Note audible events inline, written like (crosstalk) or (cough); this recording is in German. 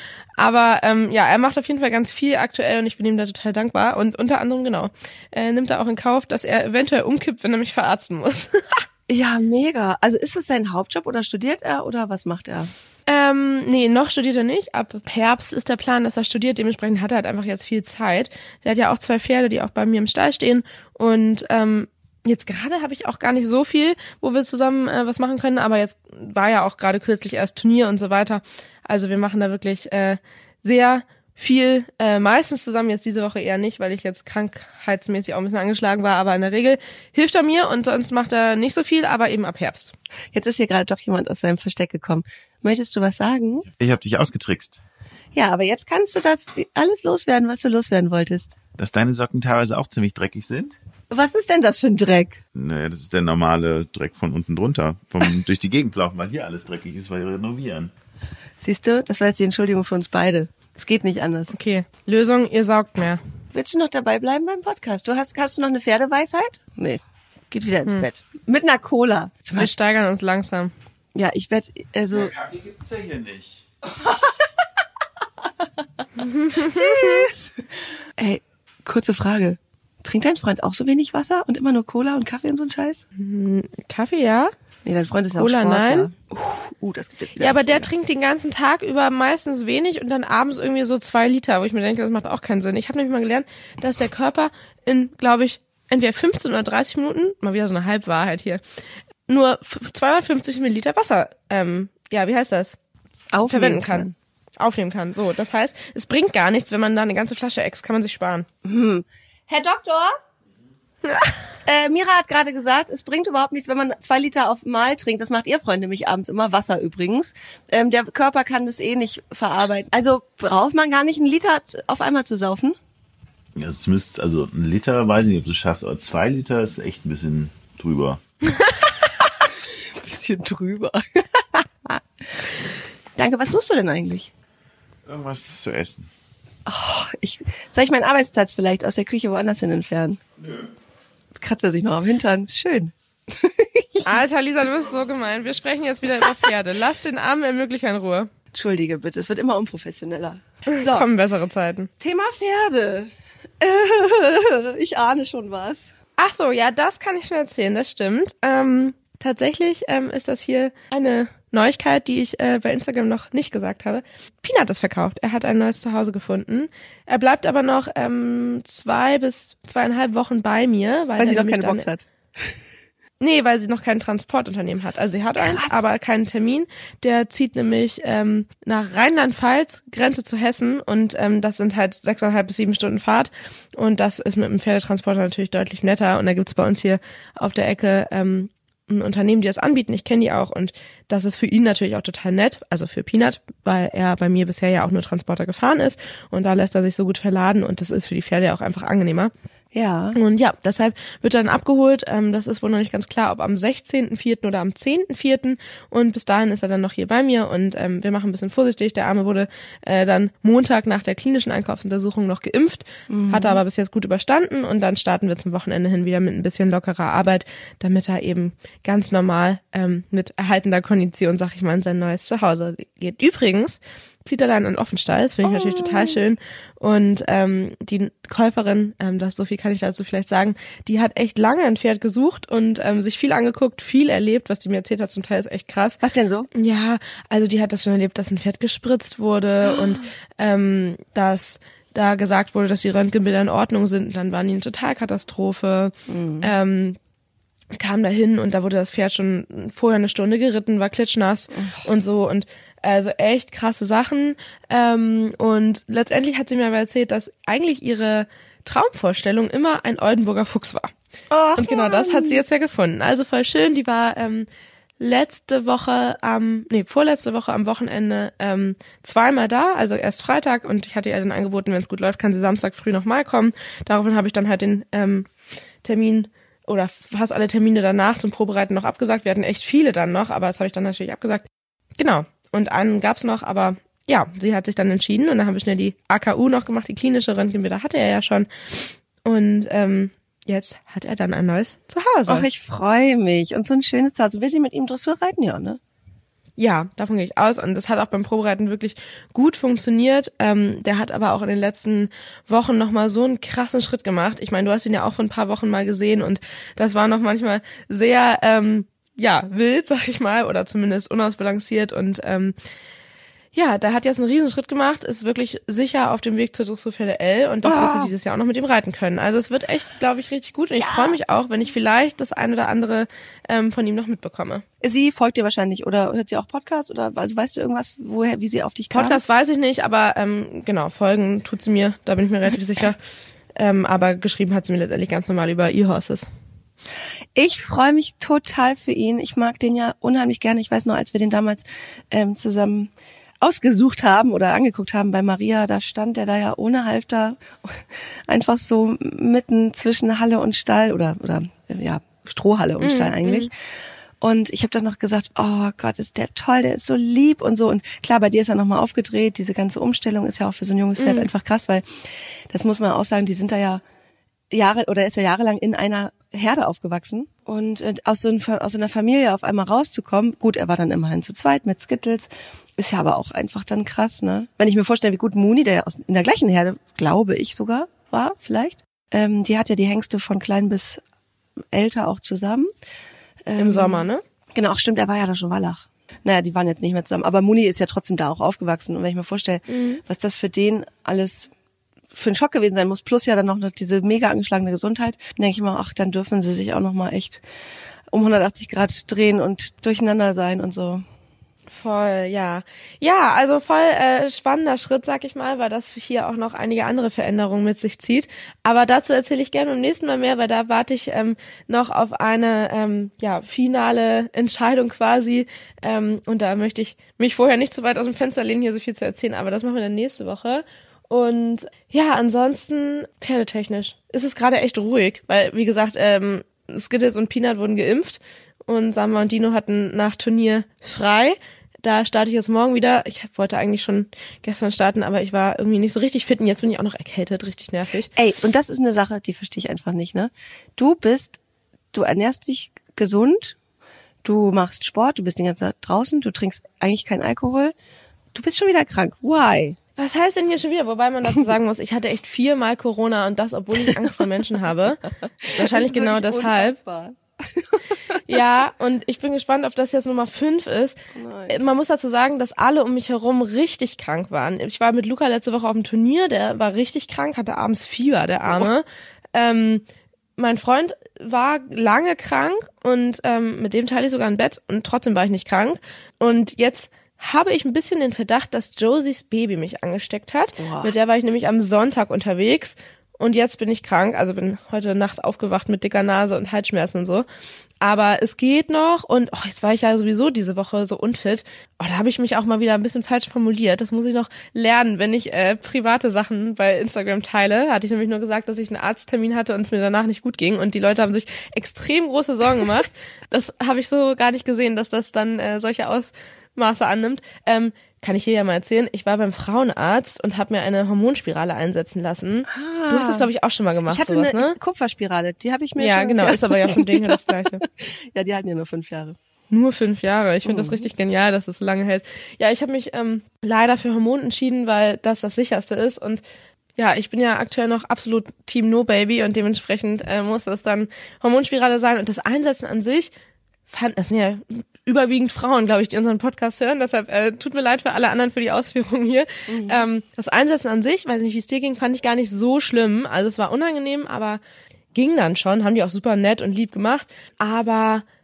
Aber ähm, ja, er macht auf jeden Fall ganz viel aktuell und ich bin ihm da total dankbar. Und unter anderem, genau, äh, nimmt er auch in Kauf, dass er eventuell umkippt, wenn er mich verarzten muss. (laughs) Ja, mega. Also ist es sein Hauptjob oder studiert er oder was macht er? Ähm, nee, noch studiert er nicht. Ab Herbst ist der Plan, dass er studiert. Dementsprechend hat er halt einfach jetzt viel Zeit. Der hat ja auch zwei Pferde, die auch bei mir im Stall stehen. Und ähm, jetzt gerade habe ich auch gar nicht so viel, wo wir zusammen äh, was machen können. Aber jetzt war ja auch gerade kürzlich erst Turnier und so weiter. Also wir machen da wirklich äh, sehr viel, äh, meistens zusammen, jetzt diese Woche eher nicht, weil ich jetzt krankheitsmäßig auch ein bisschen angeschlagen war, aber in der Regel hilft er mir und sonst macht er nicht so viel, aber eben ab Herbst. Jetzt ist hier gerade doch jemand aus seinem Versteck gekommen. Möchtest du was sagen? Ich habe dich ausgetrickst. Ja, aber jetzt kannst du das alles loswerden, was du loswerden wolltest. Dass deine Socken teilweise auch ziemlich dreckig sind? Was ist denn das für ein Dreck? Naja, das ist der normale Dreck von unten drunter. Vom (laughs) durch die Gegend laufen, weil hier alles dreckig ist, weil wir renovieren. Siehst du, das war jetzt die Entschuldigung für uns beide. Es geht nicht anders. Okay, Lösung, ihr saugt mehr. Willst du noch dabei bleiben beim Podcast? Du hast, hast du noch eine Pferdeweisheit? Nee. Geht wieder ins Bett. Mit einer Cola. Wir steigern uns langsam. Ja, ich werde, also, Kaffee gibt's ja hier nicht. (laughs) ey, kurze Frage. Trinkt dein Freund auch so wenig Wasser und immer nur Cola und Kaffee und so ein Scheiß? Kaffee, ja? Nee, dein Freund ist ja auch Sportler. nein. Uh, uh, das gibt jetzt wieder Ja, aber der trinkt den ganzen Tag über meistens wenig und dann abends irgendwie so zwei Liter, wo ich mir denke, das macht auch keinen Sinn. Ich habe nämlich mal gelernt, dass der Körper in, glaube ich, entweder 15 oder 30 Minuten, mal wieder so eine Halbwahrheit hier, nur f- 250 Milliliter Wasser, ähm, ja, wie heißt das? Aufnehmen Verwenden kann. Aufnehmen kann. So, das heißt, es bringt gar nichts, wenn man da eine ganze Flasche Ex, kann man sich sparen. Herr Doktor? (laughs) äh, Mira hat gerade gesagt, es bringt überhaupt nichts, wenn man zwei Liter auf Mal trinkt. Das macht ihr Freund nämlich abends immer, Wasser übrigens. Ähm, der Körper kann das eh nicht verarbeiten. Also braucht man gar nicht einen Liter auf einmal zu saufen? Ja, es müsst, also ein Liter weiß ich nicht, ob du es schaffst, aber zwei Liter ist echt ein bisschen drüber. (laughs) Bisschen drüber. (laughs) Danke, was suchst du denn eigentlich? Irgendwas zu essen. Ich, soll ich meinen Arbeitsplatz vielleicht aus der Küche woanders hin entfernen? Nö. Jetzt kratzt er sich noch am Hintern. Ist schön. (laughs) Alter, Lisa, du bist so gemein. Wir sprechen jetzt wieder über Pferde. Lass den armen Ermöglicher in Ruhe. Entschuldige bitte, es wird immer unprofessioneller. (laughs) So, Kommen bessere Zeiten. Thema Pferde. (laughs) Ich ahne schon was. Ach so, ja, das kann ich schon erzählen, das stimmt. Ähm, tatsächlich ähm, ist das hier eine Neuigkeit, die ich äh, bei Instagram noch nicht gesagt habe. Peanut ist verkauft. Er hat ein neues Zuhause gefunden. Er bleibt aber noch ähm, zwei bis zweieinhalb Wochen bei mir, weil, Weil sie noch keine Box hat. (laughs) Nee, weil sie noch kein Transportunternehmen hat. Also sie hat eins, aber keinen Termin. Der zieht nämlich ähm, nach Rheinland-Pfalz, Grenze zu Hessen und ähm, das sind halt sechseinhalb bis sieben Stunden Fahrt und das ist mit dem Pferdetransporter natürlich deutlich netter und da gibt's bei uns hier auf der Ecke ähm, Unternehmen, die das anbieten. Ich kenne die auch und das ist für ihn natürlich auch total nett, also für Peanut, weil er bei mir bisher ja auch nur Transporter gefahren ist und da lässt er sich so gut verladen und das ist für die Pferde auch einfach angenehmer. Ja. Und ja, deshalb wird er dann abgeholt. Ähm, das ist wohl noch nicht ganz klar, ob am 16.04. oder am 10.04. Und bis dahin ist er dann noch hier bei mir und ähm, wir machen ein bisschen vorsichtig. Der Arme wurde äh, dann Montag nach der klinischen Einkaufsuntersuchung noch geimpft, hat er aber bis jetzt gut überstanden und dann starten wir zum Wochenende hin wieder mit ein bisschen lockerer Arbeit, damit er eben ganz normal ähm, mit erhaltener Kondition, sag ich mal, in sein neues Zuhause geht. Übrigens zieht er dann an Offenstall, das finde ich natürlich total schön. Und ähm, die Käuferin, ähm, das so viel kann ich dazu vielleicht sagen, die hat echt lange ein Pferd gesucht und ähm, sich viel angeguckt, viel erlebt, was die mir erzählt hat, zum Teil ist echt krass. Was denn so? Ja, also die hat das schon erlebt, dass ein Pferd gespritzt wurde und ähm, dass da gesagt wurde, dass die Röntgenbilder in Ordnung sind. Und dann waren die eine Totalkatastrophe. Ähm, kam da hin und da wurde das Pferd schon vorher eine Stunde geritten, war klitschnass und so und also echt krasse Sachen. Ähm, und letztendlich hat sie mir aber erzählt, dass eigentlich ihre Traumvorstellung immer ein Oldenburger Fuchs war. Och, Und genau das hat sie jetzt ja gefunden. Also voll schön. Die war ähm, letzte Woche am, nee, vorletzte Woche am Wochenende ähm, zweimal da, also erst Freitag und ich hatte ihr dann angeboten, wenn es gut läuft, kann sie Samstag früh nochmal kommen. Daraufhin habe ich dann halt den ähm, Termin oder fast alle Termine danach zum Probereiten noch abgesagt. Wir hatten echt viele dann noch, aber das habe ich dann natürlich abgesagt. Genau. Und einen gab's noch, aber ja, sie hat sich dann entschieden und dann habe ich schnell die AKU noch gemacht, die klinische Röntgenbilder hatte er ja schon. Und ähm, jetzt hat er dann ein neues Zuhause. Ach, ich freue mich. Und so ein schönes Zuhause. Will sie mit ihm Dressur reiten? Ja, ne? Ja, davon gehe ich aus. Und das hat auch beim Probereiten wirklich gut funktioniert. Ähm, der hat aber auch in den letzten Wochen nochmal so einen krassen Schritt gemacht. Ich meine, du hast ihn ja auch vor ein paar Wochen mal gesehen und das war noch manchmal sehr, ähm, ja, wild, (laughs) sag ich mal, oder zumindest unausbalanciert und ähm, ja, da hat jetzt einen Riesenschritt gemacht, ist wirklich sicher auf dem Weg zur Dressurpferde L und das wird sie dieses Jahr auch noch mit ihm reiten können. Also es wird echt, glaube ich, richtig gut und ich freue mich auch, wenn ich vielleicht das ein oder andere ähm, von ihm noch mitbekomme. Sie folgt dir wahrscheinlich oder hört sie auch Podcast oder also weißt du irgendwas, woher, wie sie auf dich kam? Podcast weiß ich nicht, aber ähm, genau, folgen tut sie mir, da bin ich mir relativ sicher. (laughs) Ähm, aber geschrieben hat sie mir letztendlich ganz normal über E-Horses. Ich freue mich total für ihn. Ich mag den ja unheimlich gerne. Ich weiß noch, als wir den damals ähm, zusammen ausgesucht haben oder angeguckt haben bei Maria, da stand der da ja ohne Halfter (laughs) einfach so mitten zwischen Halle und Stall oder oder ja Strohhalle und Stall eigentlich. Und ich habe dann noch gesagt, oh Gott, ist der toll, der ist so lieb und so. Und klar, bei dir ist er nochmal aufgedreht. Diese ganze Umstellung ist ja auch für so ein junges Pferd einfach krass, weil das muss man auch sagen, die sind da ja Jahre oder ist ja jahrelang in einer Herde aufgewachsen und äh, aus so, ein, aus so einer Familie auf einmal rauszukommen. Gut, er war dann immerhin zu zweit mit Skittles, ist ja aber auch einfach dann krass, ne? Wenn ich mir vorstelle, wie gut Muni, der aus, in der gleichen Herde, glaube ich sogar, war vielleicht, ähm, die hat ja die Hengste von klein bis älter auch zusammen. Im Sommer, ne? Genau, stimmt, er war ja da schon Wallach. Naja, die waren jetzt nicht mehr zusammen. Aber Muni ist ja trotzdem da auch aufgewachsen. Und wenn ich mir vorstelle, was das für den alles für ein Schock gewesen sein muss, plus ja dann noch diese mega angeschlagene Gesundheit, dann denke ich mir, ach, dann dürfen sie sich auch noch mal echt um 180 Grad drehen und durcheinander sein und so. Voll, ja. Ja, also voll äh, spannender Schritt, sag ich mal, weil das hier auch noch einige andere Veränderungen mit sich zieht. Aber dazu erzähle ich gerne beim nächsten Mal mehr, weil da warte ich ähm, noch auf eine ähm, ja, finale Entscheidung quasi. Ähm, und da möchte ich mich vorher nicht so weit aus dem Fenster lehnen, hier so viel zu erzählen, aber das machen wir dann nächste Woche. Und ja, ansonsten pferdetechnisch ist es gerade echt ruhig, weil, wie gesagt, ähm, Skittles und Peanut wurden geimpft und Samba und Dino hatten nach Turnier frei. Da starte ich jetzt morgen wieder. Ich wollte eigentlich schon gestern starten, aber ich war irgendwie nicht so richtig fit und jetzt bin ich auch noch erkältet, richtig nervig. Ey, und das ist eine Sache, die verstehe ich einfach nicht, ne? Du bist, du ernährst dich gesund, du machst Sport, du bist den ganzen Tag draußen, du trinkst eigentlich keinen Alkohol, du bist schon wieder krank. Why? Was heißt denn hier schon wieder? Wobei man dazu sagen muss, ich hatte echt viermal Corona und das, obwohl ich Angst vor Menschen habe. (laughs) Wahrscheinlich genau deshalb. (laughs) Ja, und ich bin gespannt, ob das jetzt Nummer fünf ist. Nein. Man muss dazu sagen, dass alle um mich herum richtig krank waren. Ich war mit Luca letzte Woche auf dem Turnier, der war richtig krank, hatte abends Fieber, der Arme. Ähm, mein Freund war lange krank und ähm, mit dem teile ich sogar ein Bett und trotzdem war ich nicht krank. Und jetzt habe ich ein bisschen den Verdacht, dass Josies Baby mich angesteckt hat. Boah. Mit der war ich nämlich am Sonntag unterwegs und jetzt bin ich krank, also bin heute Nacht aufgewacht mit dicker Nase und Halsschmerzen und so. Aber es geht noch und oh, jetzt war ich ja sowieso diese Woche so unfit. Oh, da habe ich mich auch mal wieder ein bisschen falsch formuliert. Das muss ich noch lernen, wenn ich äh, private Sachen bei Instagram teile. Hatte ich nämlich nur gesagt, dass ich einen Arzttermin hatte und es mir danach nicht gut ging. Und die Leute haben sich extrem große Sorgen gemacht. (laughs) Das habe ich so gar nicht gesehen, dass das dann äh, solche Ausmaße annimmt. Ähm, kann ich hier ja mal erzählen. Ich war beim Frauenarzt und habe mir eine Hormonspirale einsetzen lassen. Du hast das, glaube ich, auch schon mal gemacht, Ich hatte sowas, eine ne? Kupferspirale, die habe ich mir Ja, genau, ist aber ja vom Ding her das Gleiche. (laughs) Ja, die halten ja nur fünf Jahre. Nur fünf Jahre. Ich finde das richtig genial, dass es so lange hält. Ja, ich habe mich ähm, leider für Hormon entschieden, weil das das sicherste ist und ja, ich bin ja aktuell noch absolut Team No Baby und dementsprechend äh, muss das dann Hormonspirale sein und das Einsetzen an sich fand das sind ja überwiegend Frauen, glaube ich, die unseren Podcast hören. Deshalb äh, tut mir leid für alle anderen für die Ausführungen hier. Ähm, das Einsetzen an sich, weiß nicht, wie es dir ging, fand ich gar nicht so schlimm. Also es war unangenehm, aber ging dann schon. Haben die auch super nett und lieb gemacht. Aber